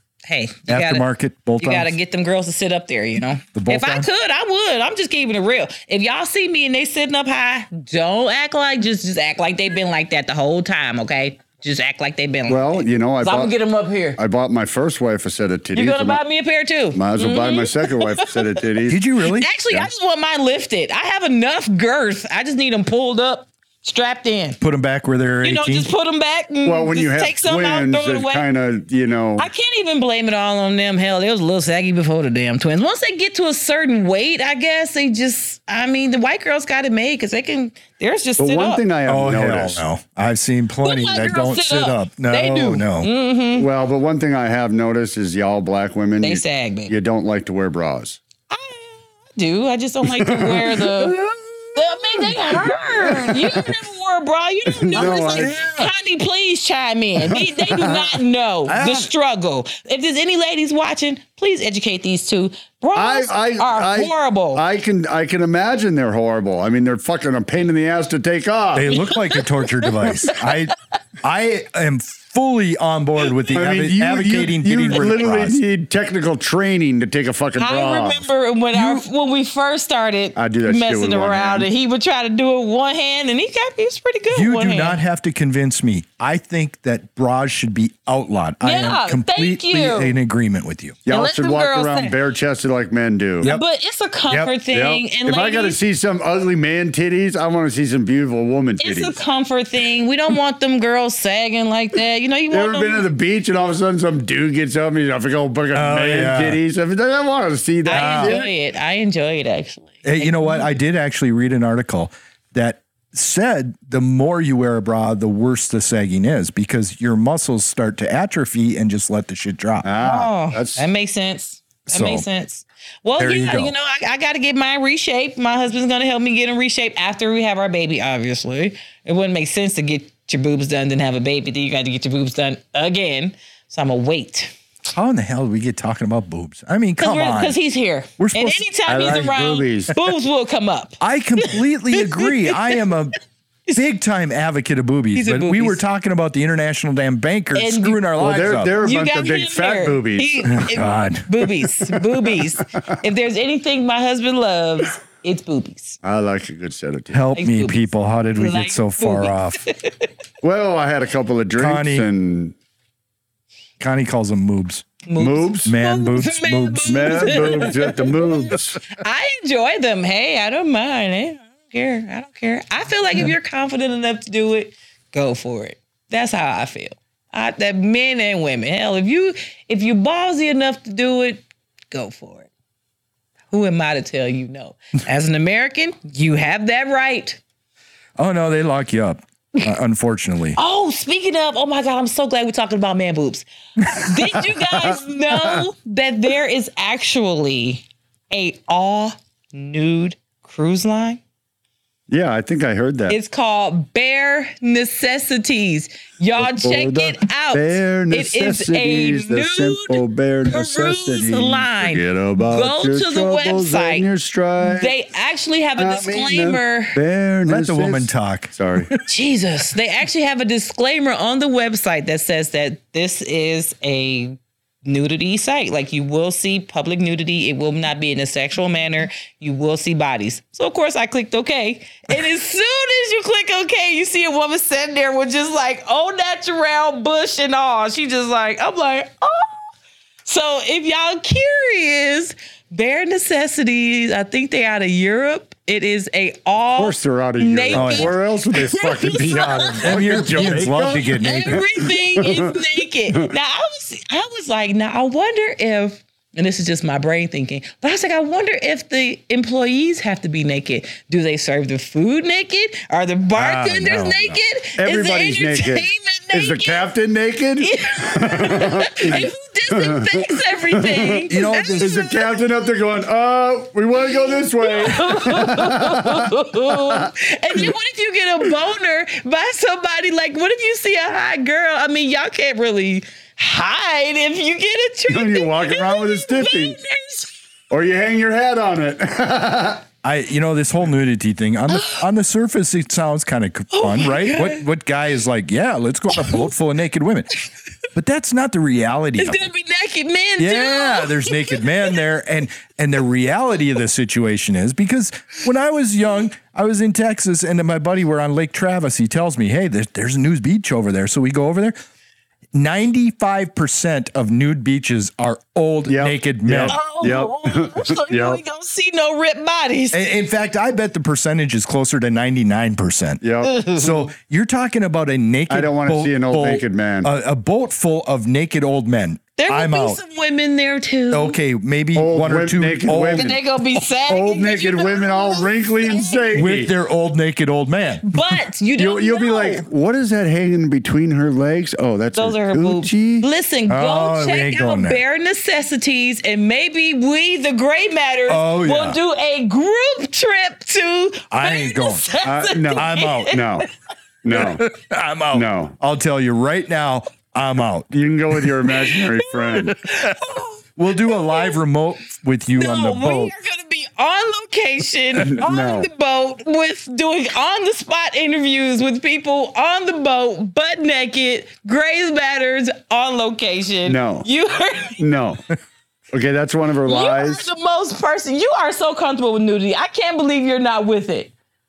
Hey, you gotta, Aftermarket bolt you gotta ons. get them girls to sit up there. You know, bolt if I on? could, I would. I'm just keeping it real. If y'all see me and they sitting up high, don't act like just just act like they've been like that the whole time. Okay, just act like they've been. like Well, you know, I that. So I'm bought gonna get them up here. I bought my first wife a set of titties. You're gonna and I- buy me Mm-hmm. a pair too. Might as well buy my second wife a set of titties. Did you really? Actually, I just want mine lifted. I have enough girth. I just need them pulled up, strapped in. Put them back where they're You know, eighteen. just put them back. And Well, when just you have take some out, twins, throw it it away. kind of, you know, I can't even blame it all on them. Hell, they was a little saggy before the damn twins. Once they get to a certain weight, I guess they just. I mean, the white girls got it made because they can. Theirs just but sit one up. thing I have oh hell noticed. no! I've seen plenty Look, my that girls don't sit sit up. up. No, They do. no. Well, but one thing I have noticed is y'all black women, They you, sag, baby. you don't like to wear bras. I do. I just don't like to wear the. I mean, they hurt. You never wore a bra. You don't know. No, this. I- Like, Connie, please chime in. They, they do not know the struggle. If there's any ladies watching, please educate these two. Bras are horrible. I can I can imagine they're horrible. I mean, they're fucking a pain in the ass to take off. They look like a torture device. I I am fully on board with the I mean, advo- you, advocating you, you getting rid of literally bras. need technical training to take a fucking bra. I off. remember when our when we first started I do that shit messing with one around, hand. and he would try to do it one hand, and he got he was pretty good. You with one do hand. not have to convince me. I think that bras should be outlawed. I Yeah, am thank completely you. in agreement with you. Y'all let should them walk girls around say- bare chested like men do. But it's a comfort Yep. thing, Yep. and if I ladies, gotta see some ugly man titties, I want to see some beautiful woman it's titties. a comfort thing. We don't want them girls sagging like that. You know, you You want ever been to them. the beach and all of a sudden some dude gets up and he's like, "Oh, fucking man yeah. titties." I, mean, I want to see I that. enjoy it. I enjoy it actually. Hey, you know what? I did actually read an article that said the more you wear a bra, the worse the sagging is because your muscles start to atrophy and just let the shit drop. Ah, Oh, that's that makes sense. That So, makes sense. Well, there you yeah, go. you, know, I, I got to get mine reshaped. My husband's going to help me get them reshaped after we have our baby, obviously. It wouldn't make sense to get your boobs done, then have a baby, then you got to get your boobs done again. So I'm going to wait. How in the hell do we get talking about boobs? I mean, come on. Because he's here. We're and supposed to- anytime I he's like around, boobies. boobs will come up. I completely agree. I am a big time advocate of boobies, He's a but we boobies. were talking about the international damn banker And screwing our well, lives they're up. they're a You bunch got of big him fat there. boobies. He- it- God. Boobies. Boobies. If there's anything my husband loves, it's boobies. I like a good set of titties. Help Like me, boobies. people. How did we Like get so far boobies. off? Well, I had a couple of drinks Connie. and Connie calls them moobs. moves. Man boobs, Man moobs. Man boobs at the moves. I enjoy them. Hey, I don't mind. eh? I don't care. I don't care. I feel like if you're confident enough to do it, go for it. That's how I feel. I, that men and women. Hell, if you if you ballsy enough to do it, go for it. Who am I to tell you no? As an American, you have that right. Oh, no, they lock you up, uh, unfortunately. Oh, speaking of, oh my God, I'm so glad we're talking about man boobs. Did you guys know that there is actually a all nude cruise line? Yeah, I think I heard that. It's called Bare Necessities. Y'all check the it out. Bare it necessities, is a the simple nude. bare cruise necessities. line. Forget about Go your to the troubles website. and your strife. They actually have a I mean, disclaimer. the bare Let the necess- woman talk. Sorry. Jesus, they actually have a disclaimer on the website that says that this is a nudity site. Like you will see public nudity. It will not be in a sexual manner. You will see bodies. So of course I clicked OK. And as soon as you click OK, you see a woman sitting there with just like oh natural bush and all. She just like, I'm like, oh. So if y'all curious, bare necessities, I think they out of Europe. It is a all Of course they're out of Europe. Oh, Naked. Where else would they fucking be out of? Them Europeans Jamaica? love to get naked. Everything is naked. Now I was I was like, now I wonder if and this is just my brain thinking, but I was like, I wonder if the employees have to be naked. Do they serve the food naked? Are the bartenders no, no. naked? Ah, is Everybody's the naked. entertainment naked? Is the captain naked? And who disinfects everything. You know, That's this- Is the captain up there going, uh, we want to go this way? and you, what if you get a boner by somebody? Like, what if you see a hot girl? I mean, y'all can't really hide if you get a You walk around with a stiffy. Or you hang your hat on it. I you know this whole nudity thing on the on the surface it sounds kind of fun, Oh my right? God. What what guy is like, yeah, let's go on a boat full of naked women, but that's not the reality. It's of it. gonna be naked men Yeah, too. there's naked man there, and and the reality of the situation is because when I was young, I was in Texas, and my buddy were on Lake Travis. He tells me, hey, there's, there's a nude beach over there, so we go over there. Ninety-five percent of nude beaches are old Yep. naked men. Yep. Oh, so you Yep. ain't gonna see no ripped bodies. In in fact, I bet the percentage is closer to 99%. Yep. So you're talking about a naked I don't wanna boat see an old full- naked man. A, a boat full of naked old men. There will I'm be out. some women there too. Okay, maybe Old one or women- two naked old women. And they gonna be sad. Old naked women all wrinkly and saggy. with their old naked old man. But you don't You'll, you'll be know. like, what is that hanging between her legs? Oh, that's Those are her boobs. Gucci. Listen, go Oh, we check ain't going there. out bare necessities, and maybe we, the gray matters, Oh, yeah. will do a group trip to. I Bare ain't going. Uh, Necessities. no, I'm out. No, no. I'm out. No. I'll tell you right now, I'm out. You can go with your imaginary friend. We'll do a live remote with you on the No, we boat. are going to be on location on No. the boat with doing on the spot interviews with people on the boat, butt naked, grays matters on location. No. you are, No. Okay, that's one of her you are lies. the most person. You are so comfortable with nudity. I can't believe you're not with it.